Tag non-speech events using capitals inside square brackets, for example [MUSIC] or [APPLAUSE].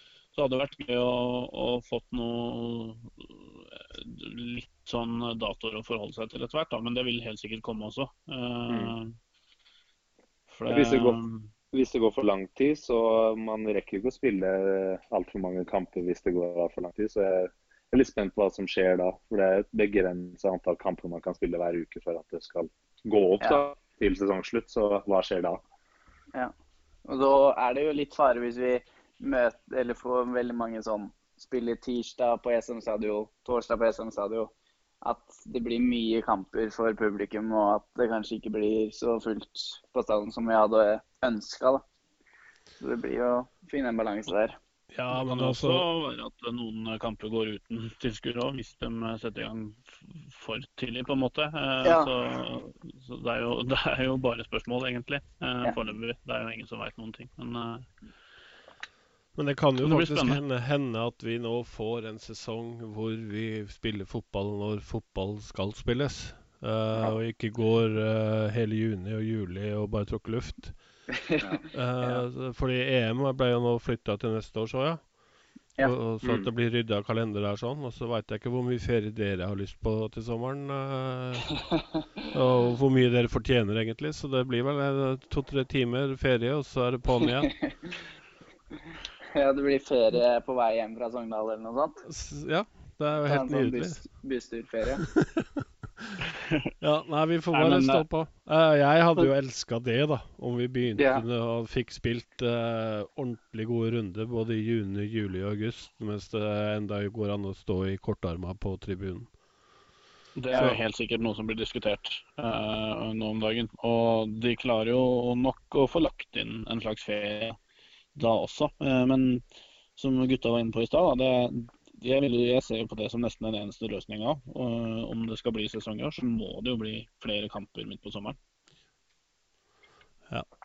så hadde det vært gøy å, å fått noe litt sånn datoer å forholde seg til etter hvert. Da. Men det vil helt sikkert komme også. Mm. Det, hvis, det går, hvis, det går, for lang tid, så man rekker ikke å spille altfor mange kamper hvis det går for lang tid. så jeg jeg er litt spent på hva som skjer da. For det er et begrenset antall kamper man kan spille hver uke for at det skal gå opp ja. da, til sesongslutt. Så hva skjer da? Ja. Og da er det jo litt fare hvis vi møter, eller får veldig mange sånn spiller tirsdag på SM Stadion, torsdag på SM Stadion. At det blir mye kamper for publikum, og at det kanskje ikke blir så fullt på stadion som vi hadde ønska. Så det blir jo å finne en balanse der. Ja, men det kan også være at noen kamper går uten tilskuere òg, hvis de setter i gang for tidlig, på en måte. Eh, ja. Så, så det, er jo, [LAUGHS] det, er jo, bare spørsmål, egentlig, eh, ja. foreløpig. Det er jo ingen som veit noen ting. Men, uh, men det kan jo det faktisk hende, hende, at vi nå får en sesong hvor vi spiller fotball når fotball skal spilles. Uh, ja. Og ikke går uh, hele juni og juli og bare tråkker luft. [LAUGHS] Uh, fordi EM ble jo nå flytta til neste år, så ja. ja. Og, så at det mm. blir rydda kalender der sånn. Og så veit jeg ikke hvor mye ferie dere har lyst på til sommeren. Uh, og [LAUGHS] hvor mye dere fortjener, egentlig. Så det blir vel to-tre timer ferie, og så er det på'n igjen. [LAUGHS] [LAUGHS] ja, det blir ferie på vei hjem fra Sogndal eller noe sånt? Ja. Det er jo helt sånn nydelig. Bussturferie. [LAUGHS] Ja, nei, vi får Nei, bare men, stå eh, på. Eh, jeg hadde jo elska det, da. Om vi begynte Ja. og fikk spilt eh, ordentlig gode runder både i juni, juli og august, mens det enda går an å stå i kortarma på tribunen. Det er jo helt sikkert noe som blir diskutert eh, nå om dagen. Og de klarer jo nok å få lagt inn en slags ferie da også. Eh, men som gutta var inne på i stad, jeg, jeg ser jo på det som nesten den eneste løsninga. Om det skal bli sesong i år, så må det jo bli flere kamper midt på sommeren. Ja,